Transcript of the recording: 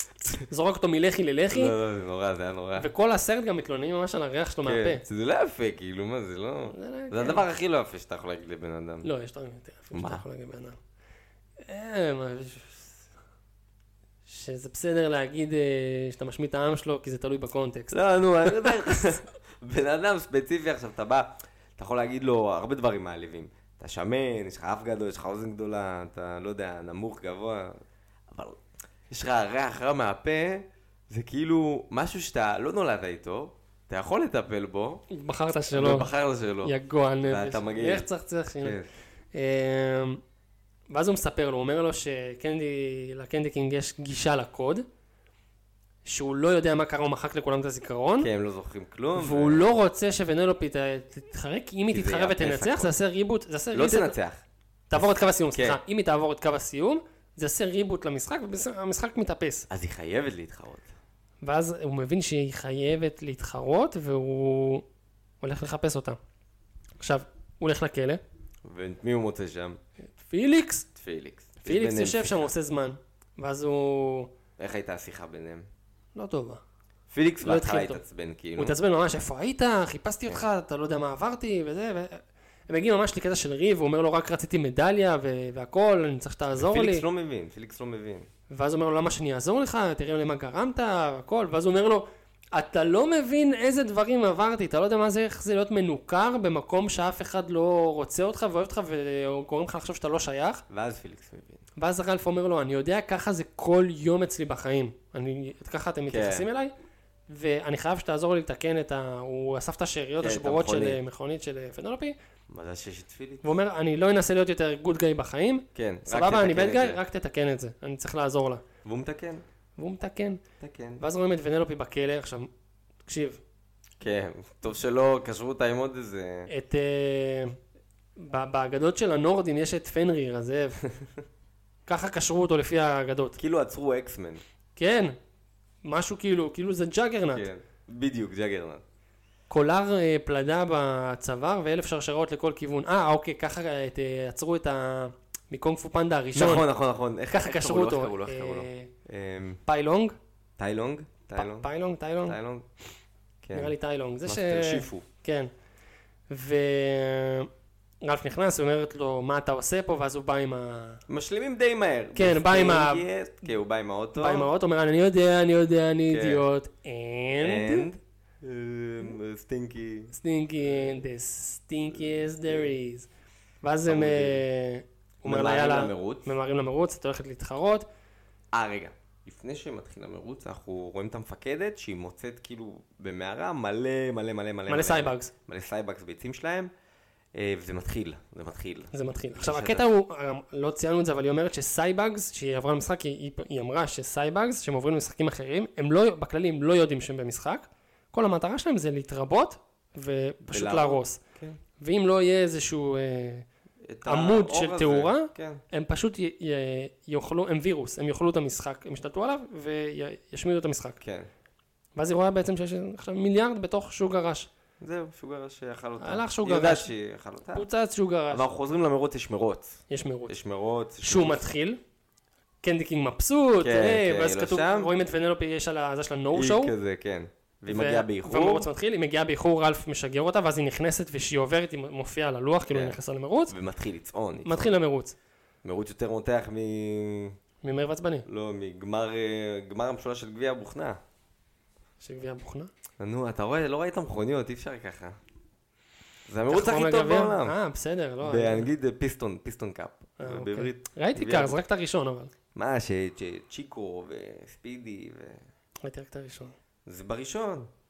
זורק אותו מלחי ללחי, לא, לא, זה נורא, זה היה נורא. וכל הסרט גם מתלוננים ממש על הריח שלו כן, מהפה. זה לא יפה, כאילו, מה זה לא... זה לא- זה הדבר הכי לא יפה שאתה יכול להגיד לבן אדם. לא, יש דברים יותר יפים שאתה מה? יכול להגיד בעיניו. אה, מה, ש- שזה בסדר להגיד אה, שאתה משמיט את העם שלו, כי זה תלוי בקונטקסט. לא, נו, אני יודע. בן אדם ספציפי עכשיו, אתה בא, אתה יכול להגיד לו הרבה דברים מעליבים. אתה שמן, יש לך אף גדול, יש לך אוזן גדולה, אתה, לא יודע, נמוך, גבוה, אבל יש לך ריח רע מהפה, זה כאילו משהו שאתה לא נולדת איתו, אתה יכול לטפל בו, בחרת שלא, ובחר שלו. יא גועל נפש. לא. ואתה מגעיל. איך צריך צריך שינוי? כן. אמ, ואז הוא מספר לו, הוא אומר לו שקנדי, לקנדי קינג יש גישה לקוד, שהוא לא יודע מה קרה, הוא מחק לכולם את הזיכרון, כי הם לא זוכרים כלום. והוא ו- לא רוצה שוונלופי ת- תתחרה, כי אם היא כי זה תתחרה יעקף ותנצח, הכל. זה יעשה ריבוט, זה יעשה לא reset- תנצח. תעבור את קו הסיום, כן. סליחה, אם היא תעבור את קו הסיום, זה יעשה ריבוט למשחק, והמשחק מתאפס. אז היא חייבת להתחרות. ואז הוא מבין שהיא חייבת להתחרות, והוא הולך לחפש אותה. עכשיו, הוא הולך לכלא, ואת מי הוא מוצא שם? פיליקס את פיליקס. פיליקס ביניהם יושב שם, שיחה. הוא עושה זמן. ואז הוא... איך הייתה השיחה ביניהם? לא טובה. פיליקס לא בהתחלה התחיל טוב. התעצבן, כאילו. הוא התעצבן ממש, איפה היית? כן. חיפשתי אותך, אתה לא יודע מה עברתי, וזה, ו... הם מגיעים ממש לקטע של ריב, הוא אומר לו, רק רציתי מדליה ו- והכל, אני צריך שתעזור לי. פיליקס לא מבין, פיליקס לא מבין. ואז הוא אומר לו, למה שאני אעזור לך? תראה למה גרמת, והכל. ואז הוא אומר לו, אתה לא מבין איזה דברים עברתי, אתה לא יודע מה זה, איך זה להיות מנוכר במקום שאף אחד לא רוצה אותך ואוהב אותך וגורם לך לחשוב שאתה לא שייך. ואז פיליקס מבין. ואז כן. רלף אומר לו, אני יודע, ככה זה כל יום אצלי בחיים. אני, ככה אתם מתייחסים אליי? ואני חייב שתעזור לי לתקן את ה... הוא אסף את השאריות כן, את השבורות של המכונית. אה, מכונית של אה, פנולופי, מזל שיש את פיליפ. והוא אומר, אני לא אנסה להיות יותר גוד גיא בחיים, כן, רק סבבה, אני תתקן בד את גיא, זה. רק תתקן את זה, אני צריך לעזור לה. והוא מתקן, והוא מתקן. מתקן. ואז רואים את ונלופי בכלא, עכשיו, תקשיב, כן, טוב שלא קשרו אותה עם עוד איזה... את... אה, ב- באגדות של הנורדים יש את פנריר, הזאב. ככה קשרו אותו לפי האגדות. כאילו עצרו אקסמן. כן, משהו כאילו, כאילו זה ג'אגרנט. כן, בדיוק, ג'אגרנט. קולר אה, פלדה בצוואר ואלף שרשרות לכל כיוון. אה, אוקיי, ככה אה, את, אה, עצרו את ה... מקונג פו פנדה הראשון. נכון, נכון, נכון. איך ככה איך קשרו קראו לו, איך אותו. קראו לו, איך קראו לו? אה, אמ, פיילונג? טיילונג? פ- טיילונג? פיילונג? טיילונג? טיילונג? כן. נראה לי טיילונג. זה ש... מאסטר שיפו. כן. ורלף נכנס, היא אומרת לו, מה אתה עושה פה? ואז הוא בא עם, ה... משלימים די מהר. כן, בא עם ה- Yes, כן, הוא בא עם האוטו. בא עם האוטו, אומר, אני יודע, אני יודע, אני כן. אידיוט. And... And? אמ, סטינקי. stinking, the stinkiest there is. ואז הם... אה, הוא אומר לה, ממהרים יאללה, למרוץ." ממהרים למרוץ, את הולכת להתחרות. אה, רגע. לפני שמתחיל המרוץ, אנחנו רואים את המפקדת שהיא מוצאת כאילו במערה מלא מלא מלא מלא מלא סייבאגס. מלא סייבאגס ביצים שלהם, אה, וזה מתחיל, זה מתחיל. זה מתחיל. עכשיו, הקטע הוא, אה, לא ציינו את זה, אבל היא אומרת שסייבאגס, שהיא עברה למשחק, היא, היא- היא אמרה שסייבאגס, שהם עוברים למשחקים אחרים, הם לא, בכללי הם לא יודעים שהם במשחק. כל המטרה שלהם זה להתרבות ופשוט ולהרוג. להרוס. כן. ואם לא יהיה איזשהו... אה, את עמוד האור של הזה, תאורה? כן. הם פשוט י, י, יאכלו, הם וירוס, הם יאכלו את המשחק, הם ישתלטו עליו וישמידו את המשחק. כן. ואז היא רואה בעצם שיש עכשיו מיליארד בתוך שוק הרש. זהו, שוגר שאכל אותה. הלך שוגר היא יודעת ש- שהיא אכל אותה. פוצץ שוק הרש. אבל אנחנו חוזרים למרוץ, יש מרוץ. יש מירוץ. יש מרוץ. יש שהוא מרוץ. מתחיל, קנדי קינג מבסוט, כן, אה, כן, ואז היא לא כתוב, שם. רואים את ונלופי, יש על ה- זה שלה נו היא שואו. כזה, כן. והיא ו- מגיעה באיחור, והמרוץ מתחיל, היא מגיעה באיחור, רלף משגר אותה, ואז היא נכנסת, וכשהיא עוברת היא מופיעה על הלוח, כאילו כן. היא נכנסה למרוץ. ומתחיל לצעון. מתחיל המרוץ. מרוץ יותר מותח מ... ממהר ועצבני, לא, מגמר אה, גמר המשולש של גביע הבוכנה. שגביע בוכנה. נו, אתה רואה, לא ראית מכוניות, אי אפשר ככה. זה המרוץ הכי תחרום טוב לגביע. בעולם. אה, בסדר, לא. באנגלית זה פיסטון, פיסטון קאפ. אה, אוקיי. בעברית. ראיתי גביע קארס, רק את הראשון אבל. מה, שצ'יקו וספידי ו... ראיתי רק את הראשון. זה בראשון.